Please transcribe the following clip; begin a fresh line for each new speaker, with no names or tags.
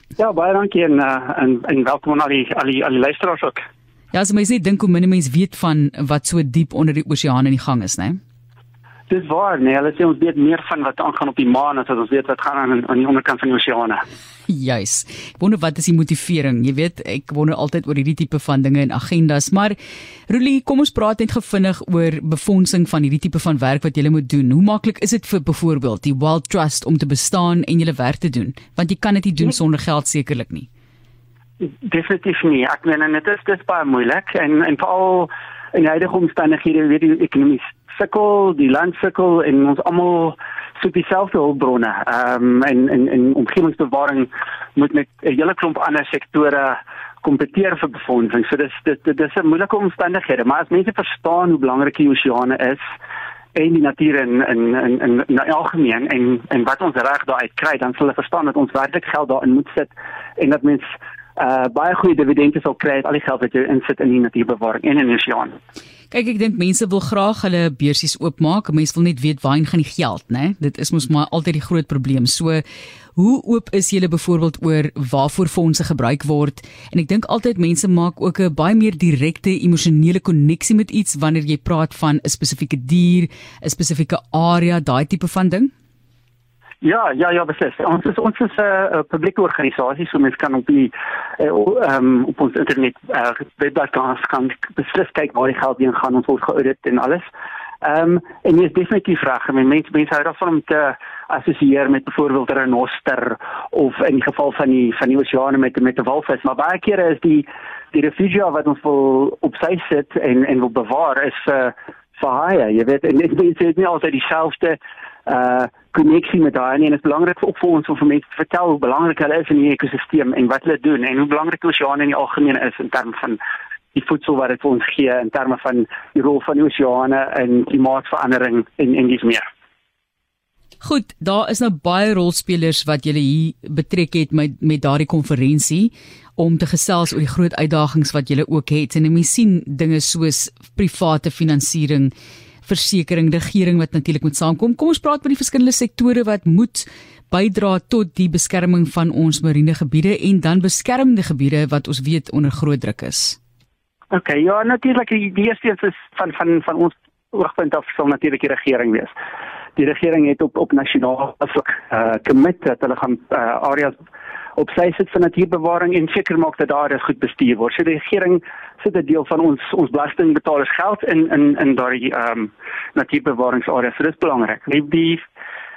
Ja, baie dankie en uh, en, en welkom aan al die al die, al die luisteraars ook.
Ja, as mens net dink hoe min mense weet van wat so diep onder die oseaan in die gang is, né? Nee?
Dis waar, nee, hulle sê ons weet meer van wat aangaan op die maan as wat ons weet wat gaan aan aan die onderkant van die oseane.
Juis. Ek wonder wat is die motivering? Jy weet, ek wonder altyd oor hierdie tipe van dinge en agendas, maar Rolie, kom ons praat net gevinnig oor befondsing van hierdie tipe van werk wat jy moet doen. Hoe maklik is dit vir byvoorbeeld die Wild Trust om te bestaan en julle werk te doen? Want jy kan dit nie doen nee. sonder geld sekerlik nie.
Definitief nie. Ek meen dit is dis baie moeilik en en veral in huidige omstandighede weet jy ekonomies sukkel, die land sukkel en ons almal soek dieselfde hulpbronne. Ehm um, en en en omgewingsbewaring moet met 'n hele klomp ander sektore kompeteer vir befondsing. So dis dit dit is 'n moeilike omstandighede, maar as mense verstaan hoe belangrik die oseane is en die natuur in in in in, in algemeen en en wat ons reg daaruit kry, dan sal hulle verstaan dat ons werklik geld daarin moet sit en dat mens uh baie goeie dividende sal kry uit al die geld wat jy insit in die natuurbewaring en in oseaan.
Kyk, ek dink mense wil graag hulle beursies oopmaak. Mense wil net weet waarheen gaan die geld, né? Dit is mos maar altyd die groot probleem. So, hoe oop is julle byvoorbeeld oor waarvoor fondse gebruik word? En ek dink altyd mense maak ook 'n baie meer direkte emosionele koneksie met iets wanneer jy praat van 'n spesifieke dier, 'n spesifieke area, daai tipe van ding.
Ja, ja, ja, beslis. Ons is ons is 'n uh, publieke organisasie, so mense kan op die uh, um, op ons internet uh, webwerf kan kan beslis kyk waar die geld heen gaan. Ons word geaudit en alles. Ehm um, en jy is definitief reg. Mense mense hou daarvan om te assosieer met byvoorbeeld 'n renoster of in die geval van die van die oseane met met 'n walvis, maar baie kere is die die refugia wat ons wil op sy sit en en wil bewaar is vir vir haie. Jy weet, en dit is nie altyd dieselfde uh koneksie met daai en dit is belangrik ook vir ons om vir mense te vertel hoe belangrik hulle is in die ekosisteem en wat hulle doen en hoe belangrik oseaan in die algemeen is in terme van die voedsel wat dit vir ons gee in terme van die rol van die oseane in klimaatsverandering en en dis meer.
Goed, daar is nou baie rolspelers wat julle hier betrek het met met daardie konferensie om te gesels oor die groot uitdagings wat julle ook het en mense sien dinge soos private finansiering versekering regering wat natuurlik moet saamkom. Kom ons praat oor die verskillende sektore wat moet bydra tot die beskerming van ons marine gebiede en dan beskermde gebiede wat ons weet onder groot druk is.
OK, ja, natuurlik die eerste is van van van ons oogpunt af sal natuurlik die regering wees. Die regering het op op nasionaal vlak uh commit dat hulle gaan uh, areas op sy sit vir natuurbewaring en seker maak dat daar goed bestuur word. So die regering sit 'n deel van ons ons belastingbetalers geld in in in daardie ehm um, natuurbewaringsareas. So dis belangrik. Die die